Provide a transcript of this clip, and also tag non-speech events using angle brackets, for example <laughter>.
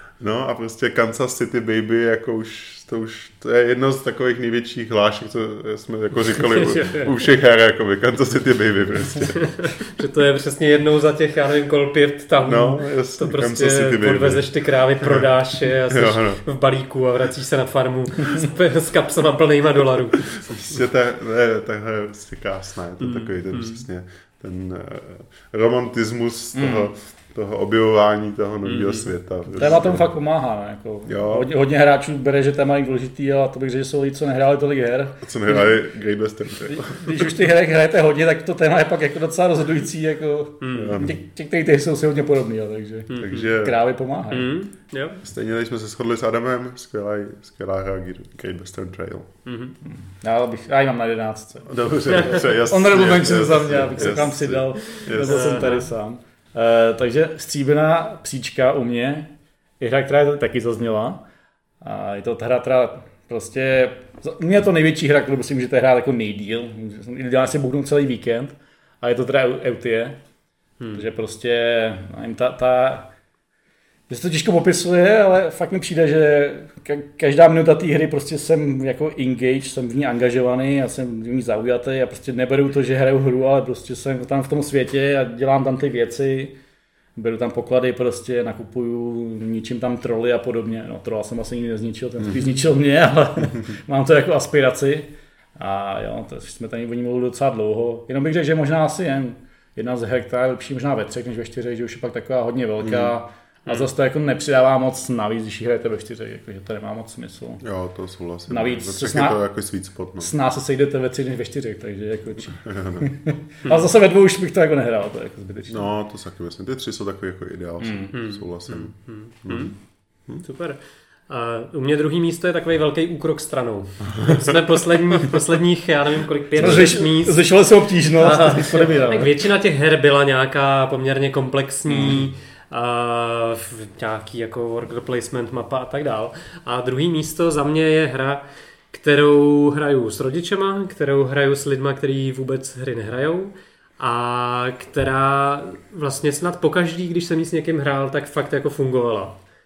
No a prostě Kansas City Baby, jako už, to už, to je jedno z takových největších hlášek, co jsme jako říkali u, <laughs> u všech her, jako by Kansas City Baby prostě. <laughs> že to je přesně jednou za těch, já nevím, kolik pět tam, no, jasný, to prostě podvezeš ty krávy, prodáš je a <laughs> jsi jo, no. v balíku a vracíš se na farmu s, s kapsama plnýma dolarů. Prostě ta, ne, ta hra je prostě krásná, je to mm, takový ten mm. přesně ten uh, romantismus toho, mm toho objevování toho nového mm. světa. Prostě. Téma tomu fakt pomáhá. Ne? Jako, jo. Hodně, hodně, hráčů bere, že téma je důležitý, ale to bych řekl, že jsou lidi, co nehráli tolik her. A co nehráli Great Western. Když už ty hry hrajete hodně, tak to téma je pak jako docela rozhodující. Jako, mm. Těch, těch jsou si hodně podobný, jo, takže, mm. takže krávy pomáhají. Mm. Jo. Stejně, jsme se shodli s Adamem, skvělá, skvělá hra Great Western Trail. Mm-hmm. Já, bych, já ji mám na 11. Dobře, dobře, <laughs> jasně. Honorable mention za mě, abych se tam přidal, nebo jsem tady sám. Uh, takže stříbrná příčka u mě je hra, která je taky zazněla. A je to ta hra, která prostě, u mě je to největší hra, kterou si můžete hrát jako nejdíl. Ideálně si buchnu celý víkend. A je to teda Eutie. Hmm. Takže prostě, nevím, ta, ta že se to těžko popisuje, ale fakt mi přijde, že každá minuta té hry prostě jsem jako engage, jsem v ní angažovaný a jsem v ní zaujatý a prostě neberu to, že hraju hru, ale prostě jsem tam v tom světě a dělám tam ty věci, beru tam poklady prostě, nakupuju, ničím tam troly a podobně. No trola jsem asi nikdy nezničil, ten spíš zničil mě, <laughs> ale mám to jako aspiraci. A jo, to jsme tady o ní mluvili docela dlouho. Jenom bych řekl, že možná asi jen jedna z her, která je lepší možná ve třech než ve čtyřech, že už je pak taková hodně velká. Mm a hmm. zase to jako nepřidává moc navíc, když hrajete ve čtyři, jakože to nemá moc smysl. Jo, to souhlasím. Navíc se sná... je to jako sweet spot. No. S nás se sejdete ve tři než ve čtyři, takže jako či... <laughs> A zase ve dvou už bych to jako nehrál, to je jako zbytečné. No, to se taky myslím. Ty tři jsou takový jako ideál, mm. souhlasím. Mm. Mm. Mm. Super. A u mě druhý místo je takový velký úkrok stranou. <laughs> Jsme poslední, posledních, já nevím kolik, pět, šest míst. Zvyšoval se obtížnost. tak většina těch her byla nějaká poměrně komplexní, mm uh, nějaký jako worker placement mapa a tak dál. A druhý místo za mě je hra, kterou hraju s rodičema, kterou hraju s lidma, kteří vůbec hry nehrajou a která vlastně snad pokaždý, když jsem ji s někým hrál, tak fakt jako fungovala.